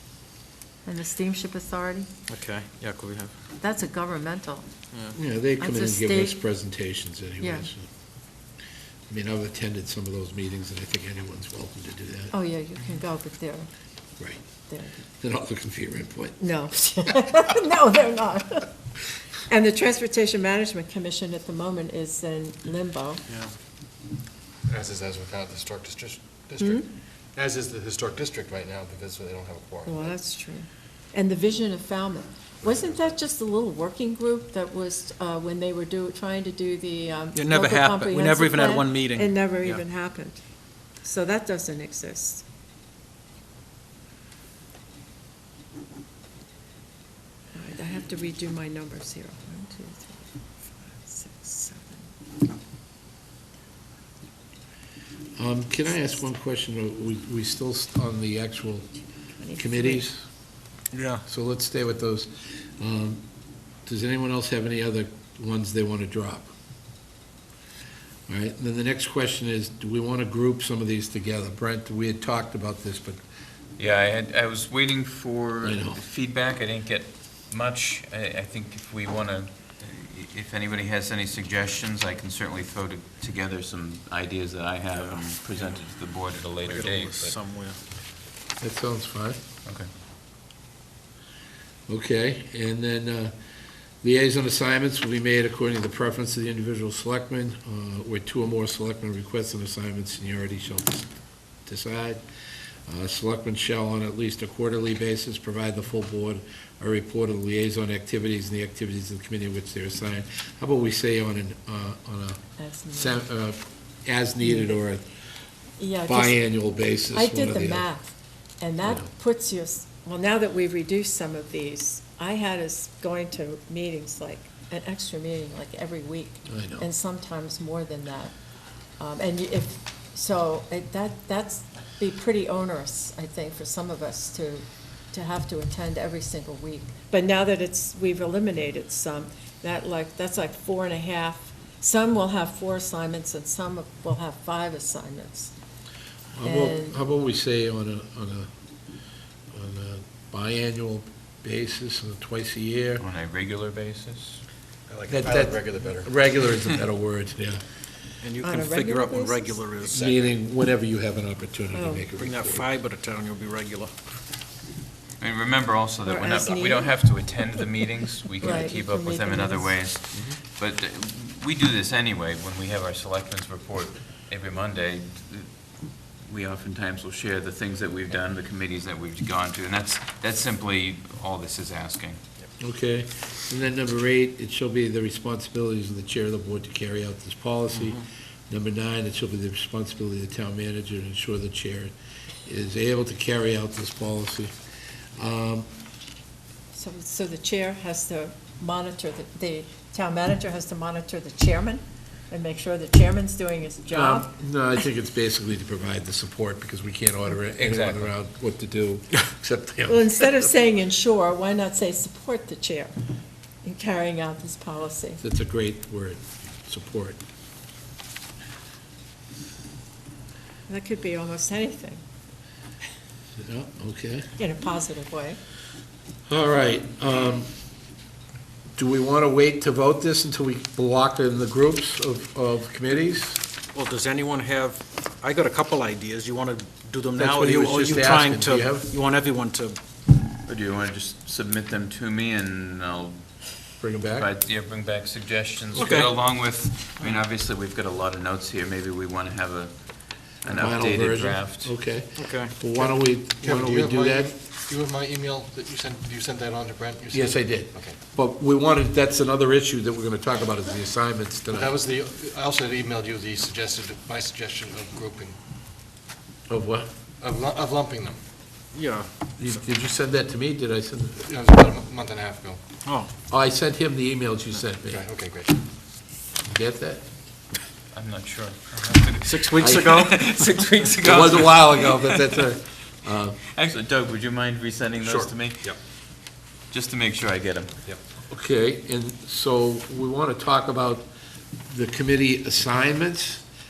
and the Steamship Authority. Okay, yeah, could we have, That's a governmental. yeah. Yeah, they come in and That's a give us state- presentations Yeah. anyways. I mean, I've attended some of those meetings, and I think anyone's welcome to do that. Oh, yeah, you can go, but they're, Right. they're, They're not looking for your input. no. No, they're not. And the Transportation Management Commission at the moment is in limbo. As is, as with how the historic distri- district, Hmm? as is the historic district right now, because they don't have a quorum. Well, that's true. And the vision of Falmouth. Wasn't that just a little working group that was, uh, when they were do, trying to do the, um, It never local happened. We never comprehensive even had plan? one meeting. It never Yeah. even happened. So that doesn't exist. All right, I have to redo my numbers here. One, two, three, five, six, seven. Um, Can I ask one question? Are we- we still st- on the actual committees? Yeah. So let's stay with those. Um, Does anyone else have any other ones they want to drop? All right, then the next question is, do we want to group some of these together? Brent, we had talked about this, but Yeah, I had, I was waiting for I know. feedback, I didn't get much. I, I think if we want to, if anybody has any suggestions, I can certainly throw to- together some ideas that I have and present it to the board at a later Get a date. list but- Somewhere. that sounds fine. Okay. Okay, and then uh, liaison assignments will be made according to the preference of the individual selectmen, uh, where two or more selectmen request an assignment, seniority shall dis- decide. Uh, Selectmen shall, on at least a quarterly basis, provide the full board a report of the liaison activities and the activities of the committee which they're assigned. How about we say on an, uh, on a, That's me. sem- uh, as needed or a Yeah, just- biannual basis, I one or did the the other. math, and that Yeah. puts you, s- well, now that we've reduced some of these, I had us going to meetings like, an extra meeting like every week, I know. and sometimes more than that. Um, And you- if, so it- that, that's, be pretty onerous, I think, for some of us to, to have to attend every single week. But now that it's, we've eliminated some, that like, that's like four and a half, some will have four assignments and some will have five assignments. How about, And- how about we say on a, on a, on a biannual basis, on a twice a year? On a regular basis? I like, That- I like that- regular better. Regular is a better word, yeah. And you On can a figure regular out what basis? regular is. Meaning whenever you have an opportunity to Oh. make a Bring that report. fiber to town, you'll be regular. And remember also Or that we're as not, we needed. don't have to attend the meetings, we Right, can we keep can up with make them in other amends. ways. But uh, we do this anyway, when we have our selectmen's report every Monday, we oftentimes will share the things that we've done, the committees that we've gone to, and that's, that's simply all this is asking. Okay, and then number eight, it shall be the responsibilities of the chair of the board to carry out this policy. Mm-hmm. Number nine, it shall be the responsibility of the town manager to ensure the chair is able to carry out this policy. Um, So, so the chair has to monitor, the- the town manager has to monitor the chairman and make sure the chairman's doing his job? Um, No, I think it's basically to provide the support, because we can't order anyone Exactly. around what to do, except him. Well, instead of saying ensure, why not say support the chair in carrying out this policy? That's a great word, support. That could be almost anything, Yeah, okay. in a positive way. All right. um, Do we want to wait to vote this until we block in the groups of, of committees? Well, does anyone have, I got a couple ideas. You want to do them That's now? or what he you- was or just you trying asking. Do you to- have- You want everyone to, Or do you want to just submit them to me and I'll Bring them back? provide, yeah, bring back suggestions? Okay. Go Along with, I mean, obviously, we've got a lot of notes here, maybe we want to have a, an Final updated version? Oh. draft. Okay. okay. Well, why don't we, why Kevin, don't you we have do my- e-, that? Do you have my email that you sent, you sent that on to Brent? You Yes, I sent- did. Okay. But we wanted, that's another issue that we're going to talk about is the assignments But That tonight. was the, I also had emailed you the suggested, my suggestion of grouping, Of what? of lu- of lumping them. Yeah. You- Did you send that to me? Did I send, it? It was about a mo- month and a half ago. oh, I sent him the emails you sent me. Okay, okay, great. Get that? I'm not sure. I'll have to- Six weeks ago? Six weeks It was a while ago, but that's all right. Actually, Doug, would you mind resending Sure. those to me? Yep. Just to make sure I get them. Okay, and so we want to talk about the committee assignments,